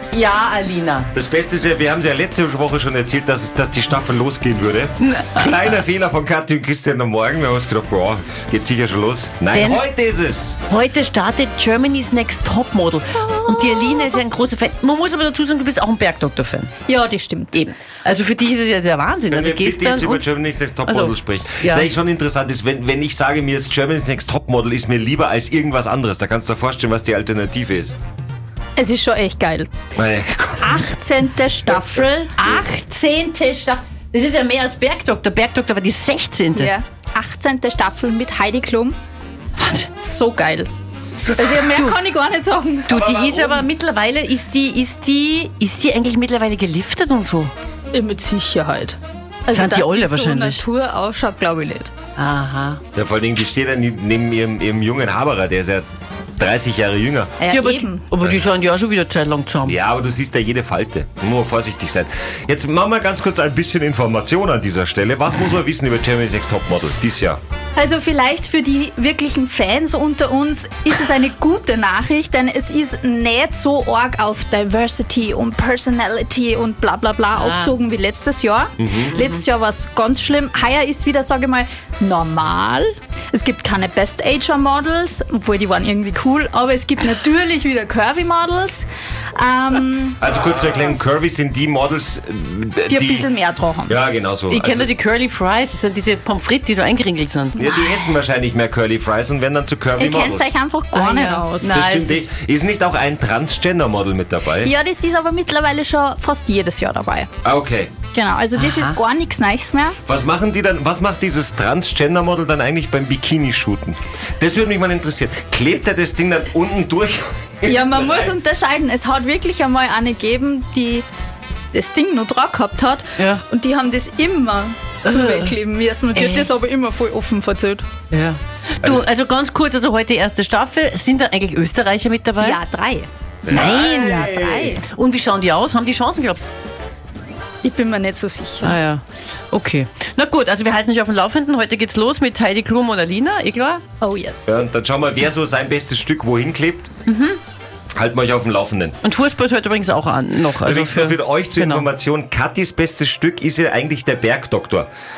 Ja, Alina. Das Beste ist ja, wir haben es ja letzte Woche schon erzählt, dass, dass die Staffel losgehen würde. Kleiner Fehler von Kathi und Christian am Morgen. Wir haben uns gedacht, boah, es geht sicher schon los. Nein, Denn- heute ist es. Heute startet Germany's Next Topmodel. Und die Alina ist ja ein großer Fan. Man muss aber dazu sagen, du bist auch ein Bergdoktor-Fan. Ja, das stimmt. Eben. Also für dich ist es ja sehr Wahnsinn. Wenn Also wir bitte jetzt gestern. über Und, Germany's Next Topmodel Also, sprechen. ja. Was eigentlich schon interessant ist, wenn, wenn ich sage, mir ist Germany's Next Topmodel ist mir lieber als irgendwas anderes. Da kannst du dir vorstellen, was die Alternative ist. Es ist schon echt geil. Meine Gott. 18. Staffel. 18. Staffel. das ist ja mehr als Bergdoktor. Bergdoktor war die 16. Ja. 18. Staffel mit Heidi Klum. So geil. Also ja, mehr kann ich gar nicht sagen. Du, die ist aber mittlerweile, ist die, ist die, ist die eigentlich mittlerweile geliftet und so? Ja, Mit Sicherheit. Also, Sind die dass alle so wahrscheinlich? Natur ausschaut, glaube ich nicht. Aha. Ja, vor allen Dingen, die steht ja nie- neben ihrem, ihrem jungen Haberer, der ist ja 30 Jahre jünger. Ja, aber, eben. aber die schauen ja auch schon wieder Zeit lang zusammen. Ja, aber du siehst ja jede Falte. Nur vorsichtig sein. Jetzt machen wir ganz kurz ein bisschen Information an dieser Stelle. Was muss man wissen über Germany's Next Topmodel dies Jahr? Also vielleicht für die wirklichen Fans unter uns ist es eine gute Nachricht, denn es ist nicht so arg auf Diversity und Personality und bla bla bla aufzogen wie letztes Jahr. Mhm. Letztes Jahr war es ganz schlimm. Heuer ist wieder, sage ich mal, normal. Es gibt keine Best Ager Models, obwohl die waren irgendwie cool, aber es gibt natürlich wieder Curvy Models, ähm, Also kurz zur Erklärung, Curvy sind die Models, äh, die, ein bisschen mehr drauf haben. Ja, genau so. Ich kenne also, nur die Curly Fries, das sind diese Pommes frites, die so eingeringelt sind. ja, die essen wahrscheinlich mehr Curly Fries und werden dann zu Curvy Ihr kennt Models. euch einfach gar Ah, nicht ja. aus. Nein. das Ah, stimmt. es ist- Ist, ist nicht auch ein Transgender-Model mit dabei? Ja, das ist aber mittlerweile schon fast jedes Jahr dabei. Ah, Okay. Genau, also das ist gar nichts Neues mehr. Was machen die dann, was macht dieses Transgender-Model dann eigentlich beim Bikini-Shooten? Das würde mich mal interessieren. Klebt er das Ding dann unten durch? Ja, man Nein. muss unterscheiden. Es hat wirklich einmal eine gegeben, die das Ding noch dran gehabt hat. Ja. Und die haben das immer zuwegkleben müssen. Und die Äh. hat das aber immer voll offen verzählt. Ja. Du, also ganz kurz, also heute erste Staffel. Sind da eigentlich Österreicher mit dabei? Ja, drei. Nein! Ja, drei. Und wie schauen die aus? Haben die Chancen, glaubst du? Ich bin mir nicht so sicher. Ah ja, okay. Na gut, also wir halten euch auf dem Laufenden. Heute geht's los mit Heidi Klum und Alina, eh klar? Oh yes. Ja, und dann schauen wir, wer so sein bestes Stück wohin klebt. Mhm. Halten wir euch auf dem Laufenden. Und Fußball ist heute übrigens auch an, noch. Also Übrigens nur für euch zur genau. Information, Kathis bestes Stück ist ja eigentlich der Bergdoktor.